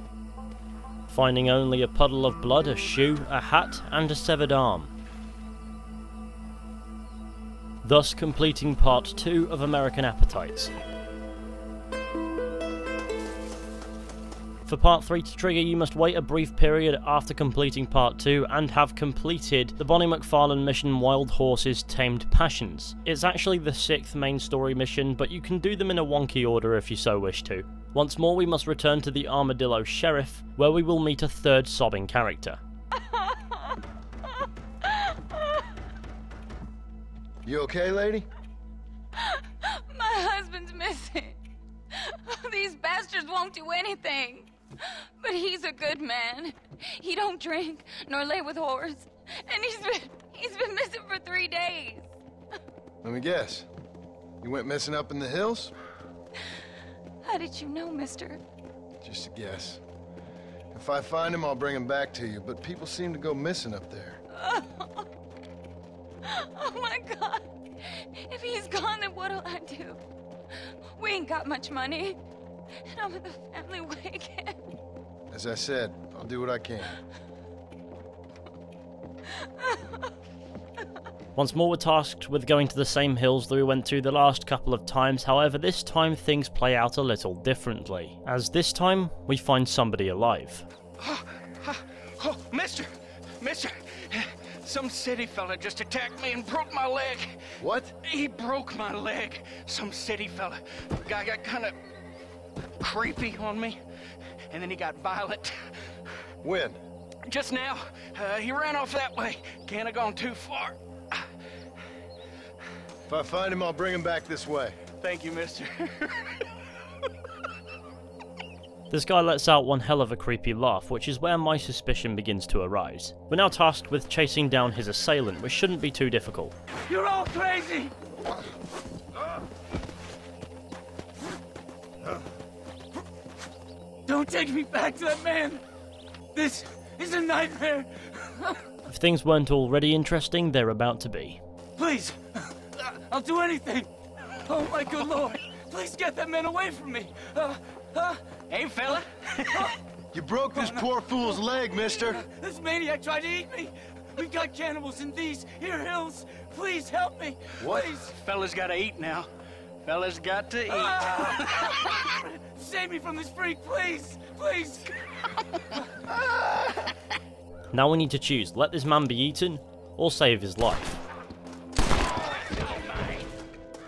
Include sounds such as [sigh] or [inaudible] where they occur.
Finding only a puddle of blood, a shoe, a hat, and a severed arm. Thus completing part 2 of American Appetites. For part 3 to trigger, you must wait a brief period after completing part 2 and have completed the Bonnie MacFarlane mission Wild Horses Tamed Passions. It's actually the sixth main story mission, but you can do them in a wonky order if you so wish to. Once more, we must return to the Armadillo Sheriff, where we will meet a third sobbing character. You okay, lady? My husband's missing. These bastards won't do anything. [laughs] But he's a good man. He don't drink nor lay with whores. And he's been he's been missing for three days. Let me guess. You went missing up in the hills? How did you know, mister? Just a guess. If I find him, I'll bring him back to you, but people seem to go missing up there. [laughs] Oh my god. If he's gone, then what'll I do? We ain't got much money. And I'm in the family way again. As I said, I'll do what I can. Once more, we're tasked with going to the same hills that we went to the last couple of times, however, this time things play out a little differently, as this time we find somebody alive. Oh, oh mister! Mister! Some city fella just attacked me and broke my leg. What? He broke my leg. Some city fella. Guy got kind of creepy on me, and then he got violent. When? Just now, uh, he ran off that way. Can't have gone too far. If I find him, I'll bring him back this way. Thank you, mister. [laughs] This guy lets out one hell of a creepy laugh, which is where my suspicion begins to arise. We're now tasked with chasing down his assailant, which shouldn't be too difficult. You're all crazy! Take me back to that man! This is a nightmare! If things weren't already interesting, they're about to be. Please! I'll do anything! Oh my good lord! Please get that man away from me! Uh, uh, hey, fella. [laughs] You broke this poor fool's leg, mister. this maniac tried to eat me! We've got cannibals in these here hills! Please help me! What? Please! Fella's gotta eat now. Fella's got to eat. [laughs] Save me from this freak, please! Please! [laughs] Now we need to choose let this man be eaten or save his life.